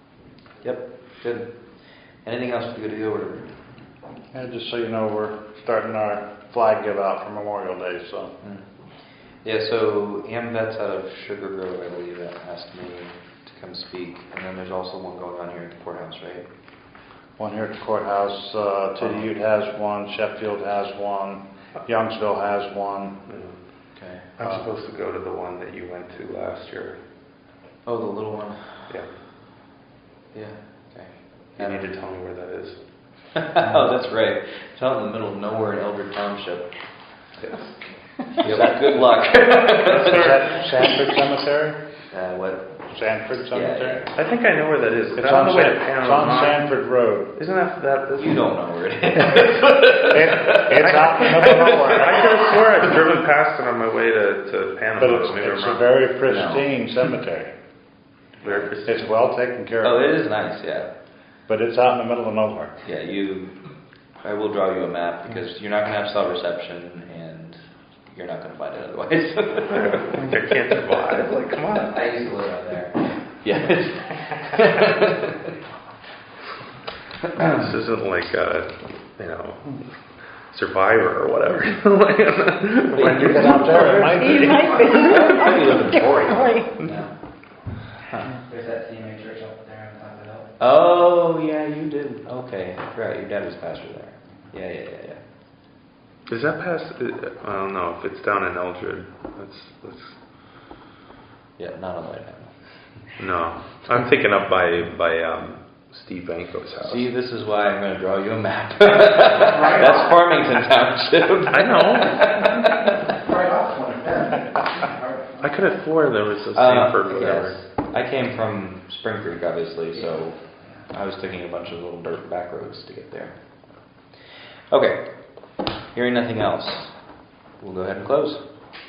Good. Anything else we could do or? And just so you know, we're starting our flag give out for Memorial Day, so. Hmm. Yeah, so AMVET's out of Sugar Grove, I believe, that asked me to come speak. And then there's also one going on here at the courthouse, right? One here at the courthouse, uh, Teddy Ute has one, Sheffield has one, Youngsville has one. You know, Okay. Uh, I'm supposed to go to the one that you went to last year. Oh, the little one. Yeah. Yeah, okay. You need to tell me where that is. Oh, that's right. It's out in the middle of nowhere in Elder Township. Yes. Yep, good luck. Sa- Sanford Cemetery? Uh, what? Sanford Cemetery? I think I know where that is. It's That's on the on way San- to it's on Panama. Sanford Road. Isn't that that? that's- You don't know where it is. It- It's out in the I middle of nowhere. could have swore I'd driven past it on my way to, to Panama. But it's, Maybe I'm it's a wrong. very pristine cemetery. Very pristine. It's well taken care Oh, of, it is nice, yeah. but it's out in the middle of nowhere. Yeah, you, I will draw you a map because you're not gonna have cell reception and you're not gonna find it otherwise. I can't survive. Like, come on. I used to live out there. Yes. This isn't like a, you know, survivor or whatever. When You get out there, it might be. You might be. I'd be living in Torrey. Sorry. No. There's that CMA church up there on top of the hill. Oh, yeah, you did. Okay, right, your dad was pastor there. Yeah, yeah, yeah, yeah. Is that past, uh, I don't know, if it's down in Eldred, that's, that's, Yeah, not on the way down. no. I'm thinking up by, by, um, Steve Banko's house. See, this is why I'm gonna draw you a map. That's Farmington Township. I know. Right off one of them. Or- I could have swore there was a Uh, Sanford, whatever. yes. I came from Spring Creek, obviously, so I was taking a bunch of little dirt back roads to get there. Okay, hearing nothing else, we'll go ahead and close.